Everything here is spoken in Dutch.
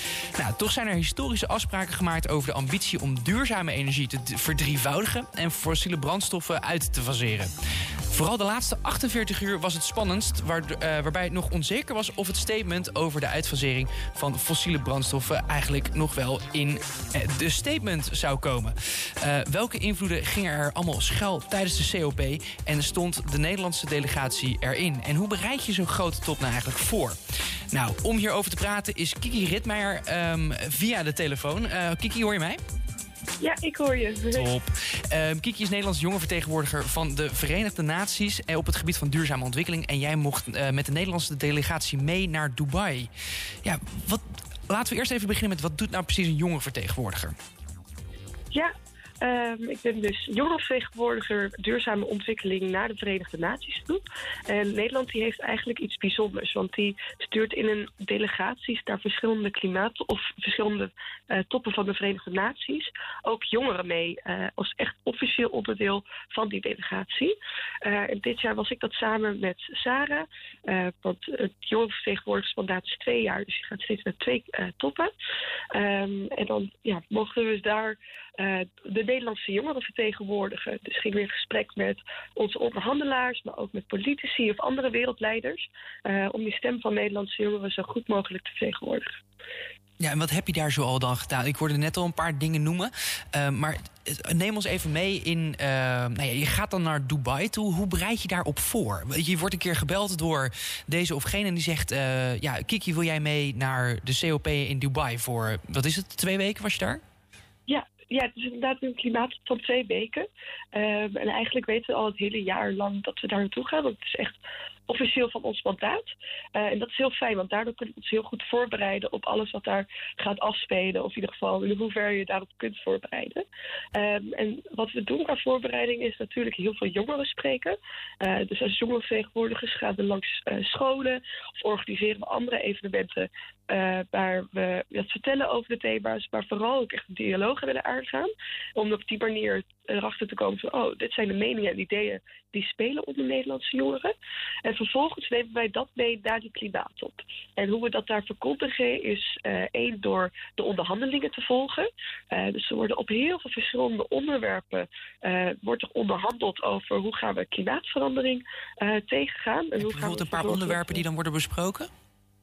Nou, toch zijn er historische afspraken gemaakt over de ambitie om duurzame energie te verdrievoudigen en fossiele brandstoffen uit te faseren. Vooral de laatste 48 uur was het spannendst, eh, waarbij het nog onzeker was of het statement over de uitfasering van fossiele brandstoffen eigenlijk nog wel in eh, de statement zou komen. Eh, welke invloeden gingen er allemaal schuil tijdens de COP en stond de Nederlandse delegatie erin? En hoe bereid je zo'n grote top nou eigenlijk voor? Nou, om hierover te praten is Kiki Ritmeijer ehm, via de telefoon. Kiki, hoor je mij? Ja, ik hoor je. Top. Ehm, Kiki is Nederlands jongerenvertegenwoordiger van de Verenigde Naties eh, op het gebied van duurzame ontwikkeling. En jij mocht eh, met de Nederlandse delegatie mee naar Dubai. Ja, wat, laten we eerst even beginnen met wat doet nou precies een jongerenvertegenwoordiger? Ja, ehm, ik ben dus jongerenvertegenwoordiger duurzame ontwikkeling naar de Verenigde Naties toe. En Nederland die heeft eigenlijk iets bijzonders, want die stuurt in een delegaties naar verschillende klimaat of verschillende eh, toppen van de Verenigde Naties ook jongeren mee eh, als echt officieel onderdeel van die delegatie. Eh, en dit jaar was ik dat samen met Sarah, want het jongerenvertegenwoordigersmandaat is twee jaar, dus je gaat steeds naar twee toppen. Ehm, en dan ja, mochten we daar de Nederlandse jongeren vertegenwoordigen. Dus gingen we in gesprek met onze onderhandelaars, maar ook met politici of andere wereldleiders. eh, om die stem van Nederlandse jongeren zo goed mogelijk te vertegenwoordigen. Ja, en wat heb je daar zo al dan gedaan? Ik hoorde net al een paar dingen noemen. eh, maar eh, neem ons even mee in. eh, nou ja, je gaat dan naar Dubai toe. Hoe bereid je daarop voor? Je wordt een keer gebeld door deze of gene en die zegt: Ja, Kiki, wil jij mee naar de COP in Dubai voor. Wat is het? Twee weken was je daar? Ja, het is inderdaad een klimaat van twee weken. Ehm, en eigenlijk weten we al het hele jaar lang dat we daar naartoe gaan. Want het is echt officieel van ons mandaat. Eh, en dat is heel fijn, want daardoor kunnen we ons heel goed voorbereiden op alles wat daar gaat afspelen. Of in ieder geval in hoeverre je daarop kunt voorbereiden. Ehm, en wat we doen qua voorbereiding is natuurlijk heel veel jongeren spreken. Eh, dus als jongerenvertegenwoordigers gaan we langs eh, scholen of organiseren we andere evenementen waar we wat vertellen over de thema's, maar vooral ook echt een dialoog willen aangaan. Om op die manier erachter te komen van, oh, dit zijn de meningen en ideeën die spelen onder Nederlandse jongeren. En vervolgens nemen wij dat mee naar die klimaattop. En hoe we dat daar verkondigen is eh, één door de onderhandelingen te volgen. Eh, dus er worden op heel veel verschillende onderwerpen eh, wordt er onderhandeld over hoe gaan we klimaatverandering tegengaan. En Heb je hoe gaan bijvoorbeeld we een paar onderwerpen die dan worden besproken?